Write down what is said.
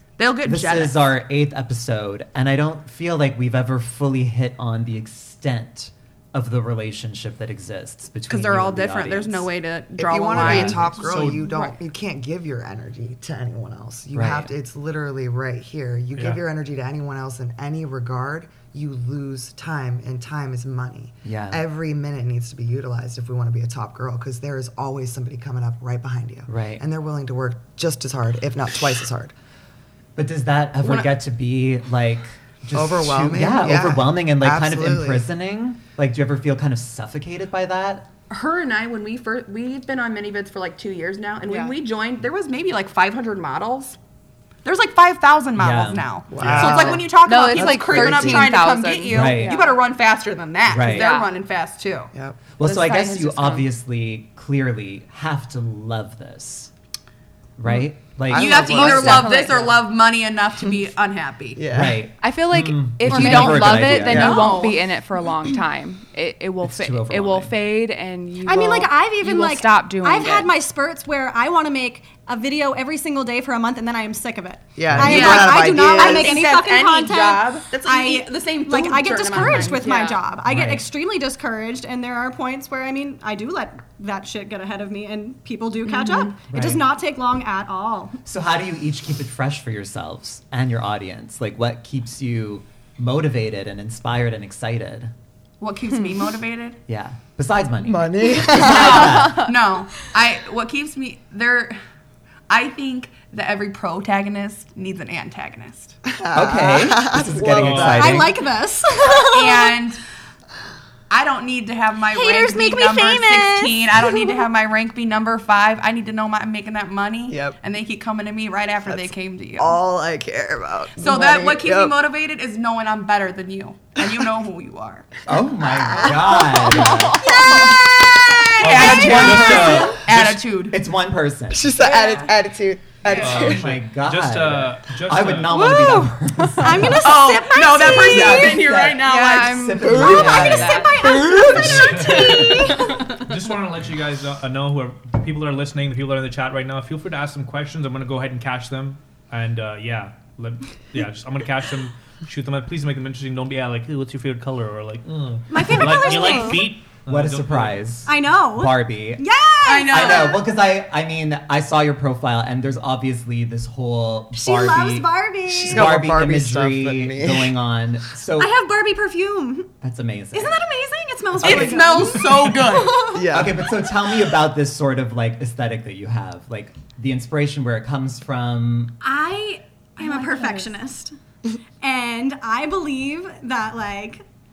They'll get this jealous. is our eighth episode, and I don't feel like we've ever fully hit on the extent of the relationship that exists between. because they're you all and the different. There's no audience. way to If draw you a want to line. be a top girl, So- you don't. Right. You can't give your energy to anyone else. You Right. have to. It's literally right here. You Yeah. give your energy to anyone else in any regard, you lose time, and time is money. Yeah. Every minute needs to be utilized if we want to be a top girl, because there is always somebody coming up right behind you. Right. And they're willing to work just as hard, if not twice as hard. But does that ever When I- get to be like just Overwhelming? Too, yeah, Yeah. overwhelming and like kind of Absolutely. imprisoning. Like, do you ever feel kind of suffocated by that? Her and I, when we first, we've been on Minivids for like two years now, and Yeah. when we joined, there was maybe like 500 models. There's like 5,000 models Yeah. now. Wow. So it's like when you talk No, about it's people like creeping up trying to come get 13,000. you, Right. you better run faster than that. 'cause Right. They're Yeah. running fast too. Yep. Well, The so I silence guess you is gone. obviously, clearly have to love this, right? Like, I You love have to what either I love do. this or love money enough to be unhappy. Yeah. right? I feel like if Or you maybe for a don't good love idea. it, then Yeah. you won't No. be in it for a long time. It, it will It's too fa- it will overwhelming. fade, and you. I mean, will- like I've you even will like stop doing. I've had it. my spurts where I want to make a video every single day for a month and then I am sick of it. Yeah, I, you am run out like, of I do not ideas. want to make I any think that's fucking any content. job. That's like I, you eat the same like food I get certain amount of discouraged times. with Yeah. my job. I get Right. extremely discouraged, and there are points where I Mm-hmm. mean I do let that shit get ahead of me, and people do catch up. It does Right. not take long at all. all. So how do you each keep it fresh for yourselves and your audience? Like what keeps you motivated and inspired and excited? What keeps me motivated? Yeah. Besides money. Money. no, no. I what keeps me there. I think that every protagonist needs an antagonist, Okay. This is getting Whoa. exciting. I like this. and I don't need to have my Haters rank make be me number famous. sixteen. I don't need to have my rank be number five. I need to know my, I'm making that money. Yep. And they keep coming to me right after they came to you. All I care about. so that Money. what keeps me Yep. motivated is knowing I'm better than you, and you know who you are. Oh my god. Alright, just, uh, Attitude. it's one person. Just the atti- attitude. Attitude. Oh my god. Just, uh, just, I would uh, not want to be that person. I'm gonna Oh sip my no, that tea. person's Yeah, in here that's- right now. yeah, like, I'm- Sip and breathe. I'm gonna sip my I'm gonna sip my tea. Just want to let you guys know, uh, know who are the people that are listening, the people that are in the chat right now. Feel free to ask them questions. I'm gonna go ahead and catch them, and uh, yeah, let, yeah, just, I'm gonna catch them, shoot them. up. Please make them interesting. Don't be uh, like, hey, what's your favorite color, or like, "Mm, My you favorite color like, is you pink. like feet. Uh, What a don't- surprise. I know. Barbie. Yes. I know. I know. Well, because I, I mean, I saw your profile, and there's obviously this whole She Barbie, loves Barbie. She's got more Barbie, Barbie stuff imagery than me. going on. So I have Barbie perfume. that's amazing. Isn't that amazing? It smells. really It good. smells so good. Yeah. Okay, but so tell me about this sort of like aesthetic that you have, like the inspiration where it comes from. I am a perfectionist. and I believe that like